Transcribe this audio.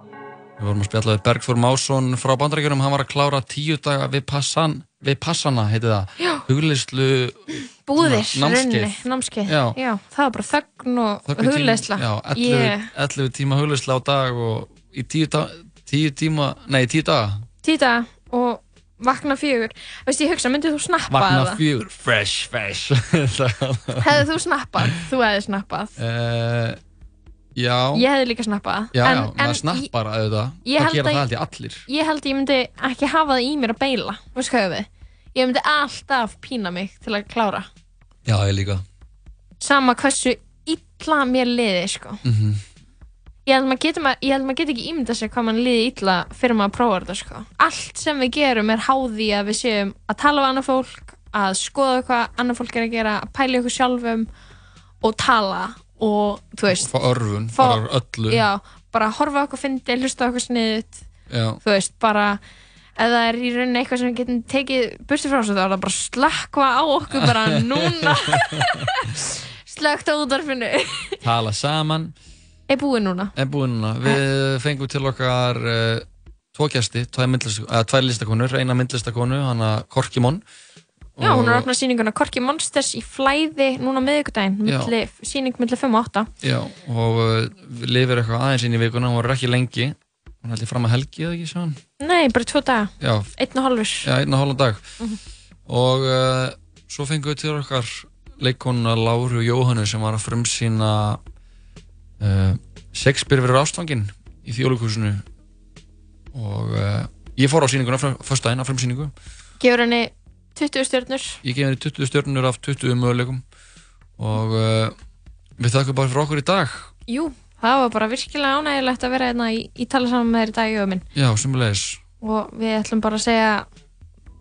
Við vorum að spjalla við Bergþór Másson frá bandaríkjunum, hann var að klára tíu daga við, passan, við passana, heiti það. Hugleyslu Búðir, námskeið. námskeið Já. Já, það var bara þögn og hugleysla Já, 11, Ég- 11 tíma hugleysla á dag og í tíu, tíu tíma, nei tíu daga Tíu daga og vakna fjögur. Veist ég hugsa, myndið þú snappa Vakna eða? fjögur, fresh, fresh. Hefði þú snappað? Þú hefði snappað. Uh, Já. Ég hefði líka snappað. Já, en, já, maður snappar auðvitað. ég Það gera að- það ég allir. Ég held ég myndi ekki hafa það í mér að beila Veist hvað ég við? Ég myndi alltaf pína mig til að klára. Já, ég líka. Sama hversu illa mér liði sko. mm Ég held getur maður, getur ekki ímyndað sér hvað mann liði illa fyrir maður að prófa þetta sko. Allt sem við gerum er háði að við séum að tala við annað fólk, að skoða hvað annað fólk er að gera, að pæla í okkur sjálfum og tala og þú veist Fá örfun, fá- bara öllu Já, bara horfa okkur fyndi, hlusta okkur sniðut Já. þú veist, bara ef það er í rauninni eitthvað sem við getum tekið burti frá þessu þá er það bara slakka á okkur bara núna slögt á útvarfinu Tala saman er búið núna? Er búið núna. Við fengum til okkar uh, Tvo gæsti, tvær, uh, tvær listakonur Eina myndlistakonu, hana Korkimon Já, hún er að opna sýninguna Korki Monsters í flæði núna á miðvikudaginn, Já. milli, sýning milli 5 og 8 Já, og uh, við lifir eitthvað aðeins inn í vikuna Hún var ekki lengi. Hún held ég fram að helgi eða ekki, sjá hann Nei, bara tvo daga, Já, einn og hálfur. Já, einn og hálfan dag. Mhm. og uh, svo fengum við til okkar leikonuna Láru Jóhannu sem var að frumsýna uh, Shakespeare verður ástfangin í þjóðleikúsinu og uh, ég fór á sýninguna fyrstæðin á frumsýningu. Gefur henni 20 stjörnur. Ég gef henni 20 stjörnur af 20 möguleikum. Og uh, við þakkum bara fyrir okkur í dag. Jú, það var bara virkilega ánægilegt að vera hérna í, í tala saman með þér í dag í öminn Já, sumulegis og við ætlum bara að segja